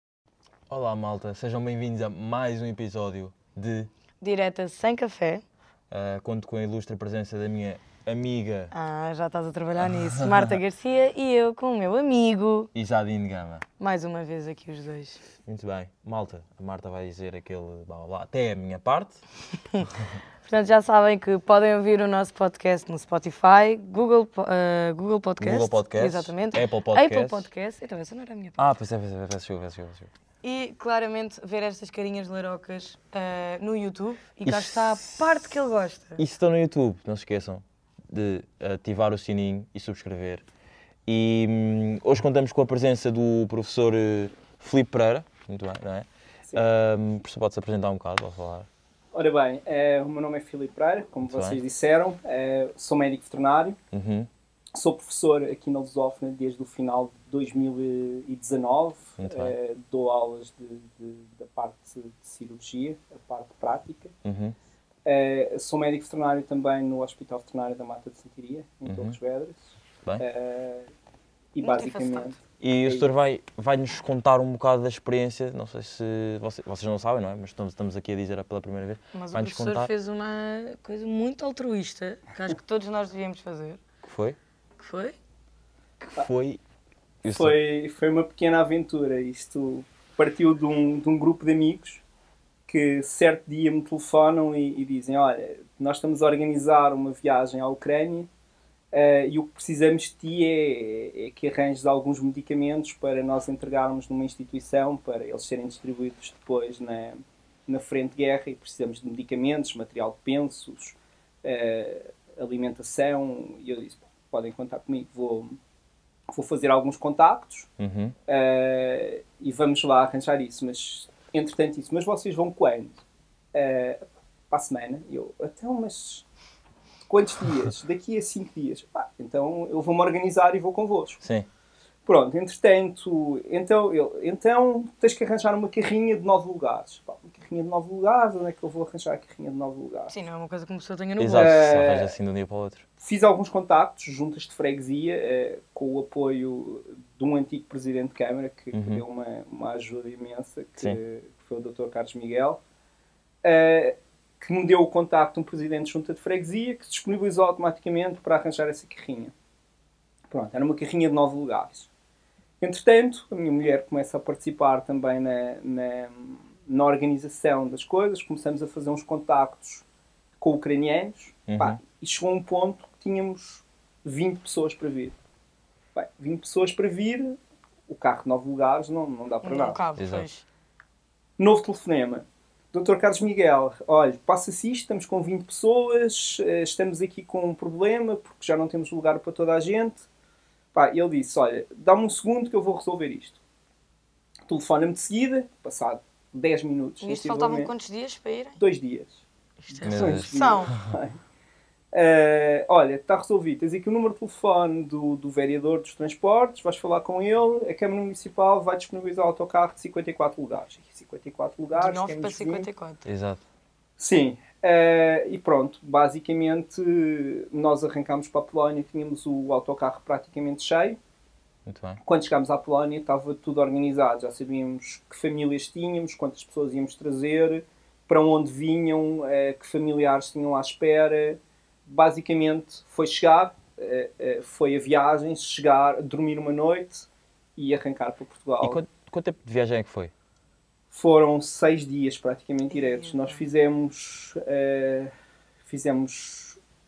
Olá malta, sejam bem-vindos a mais um episódio de Direta sem café. ah, Conto com a ilustre presença da minha amiga Ah, já estás a trabalhar nisso. Marta Garcia e eu com o meu amigo. Isadine Gama. Mais uma vez aqui os dois. Muito bem, malta, a Marta vai dizer aquele blá blá blá até a minha parte. Portanto, já sabem que podem ouvir o nosso podcast no Spotify, Google, po- ah, Google Podcast. Google Podcasts, Exatamente. Apple Podcasts. Apple Podcast. Então, essa não era a minha parte. Ah, pois é, pois é, peço desculpa, peço desculpa, peço desculpa. E claramente ver estas carinhas larocas ah, no YouTube. E cá está a parte que ele gosta. E se estão no YouTube, não se esqueçam de ativar o sininho e subscrever. E hum, hoje contamos com a presença do professor eh, Filipe Pereira, muito bem, não é? Ahm, professor, pode-se apresentar um bocado, pode falar. Ora bem, eh, o meu nome é Filipe Pereira, como Muito vocês bem. disseram, eh, sou médico veterinário, Uhum, sou professor aqui na Lusófona desde o final de 2019, Muito bem. eh, dou aulas de, de- da parte de cirurgia, a parte prática. uhum, Eh, sou médico veterinário também no Hospital Veterinário da Mata de Santiria, em Uhum. Torres Vedras. bem. É, Eh, e Multifacetado. basicamente, E É o senhor vai, vai nos contar um bocado da experiência, não sei se vocês, vocês não sabem, não é? Mas estamos, estamos aqui a dizer pela primeira vez. Mas o vai nos professor contar fez uma coisa muito altruísta, que acho que todos nós devíamos fazer. que foi. Que foi? Que foi. e o senhor- Foi, foi uma pequena aventura. Isto partiu de um, de um grupo de amigos que certo dia me telefonam e, e dizem: Olha, nós estamos a organizar uma viagem à Ucrânia eh, e o que precisamos de ti é, é que arranjes alguns medicamentos para nós entregarmos numa instituição para eles serem distribuídos depois na, na frente de guerra. E precisamos de medicamentos, material de pensos, eh, alimentação. E eu disse: Podem contar comigo, vou, vou fazer alguns contactos. Uhum. Eh, e vamos lá arranjar isso, mas entretanto isso, mas vocês vão quando? Eh, para a semana? E Eu, então, mas quantos dias? Daqui a cinco dias. Pá, então eu vou-me organizar e vou convosco. Sim. Pronto, entretanto, então, eu, então tens que arranjar uma carrinha de nove lugares. Pá, uma carrinha de nove lugares, onde é que eu vou arranjar a carrinha de nove lugares? Sim, não é uma coisa que uma pessoa tenha no Exato, bolso. se Eh, arranja assim de um dia para o outro. Fiz alguns contactos, juntas de freguesia, eh, com o apoio de um antigo presidente de Câmara que, que Uhum. deu uma, uma ajuda imensa, que, Sim. que foi o Dr. Carlos Miguel, eh, que me deu o contacto de um presidente de junta de freguesia que se disponibilizou automaticamente para arranjar essa carrinha. Pronto, era uma carrinha de nove lugares. Entretanto, a minha mulher começa a participar também na, na, na organização das coisas, começamos a fazer uns contactos com ucranianos Pá, e chegou um ponto que tínhamos 20 pessoas para vir. Bem, 20 pessoas para vir, o carro de 9 lugares não, não dá para Não nada. cabe, Exato. pois. Novo telefonema. Dr. Carlos Miguel, olha, passa-se isto, estamos com 20 pessoas, eh, estamos aqui com um problema porque já não temos lugar para toda a gente. Pá, ele disse, olha, dá-me um segundo que eu vou resolver isto. Telefona-me de seguida, passado 10 minutos. E isto faltavam sensivelmente, quantos dias para irem? Dois dias. Isto é Meu uma Deus. pressão. Eh, olha, está resolvido. Tens aqui o número de telefone do, do vereador dos transportes, vais falar com ele. A Câmara Municipal vai disponibilizar o autocarro de 54 lugares. 54 lugares, De 9 para temos 20. 54. Exato. Sim, eh, e pronto, basicamente nós arrancámos para a Polónia, tínhamos o autocarro praticamente cheio. Muito bem. Quando chegámos à Polónia estava tudo organizado, já sabíamos que famílias tínhamos, quantas pessoas íamos trazer, para onde vinham, eh, que familiares tinham à espera. Basicamente foi chegar, eh, eh, foi a viagem, chegar, dormir uma noite e arrancar para Portugal. E quanto, quanto tempo de viagem é que foi? Foram seis dias praticamente diretos. Eita. Nós fizemos, eh, fizemos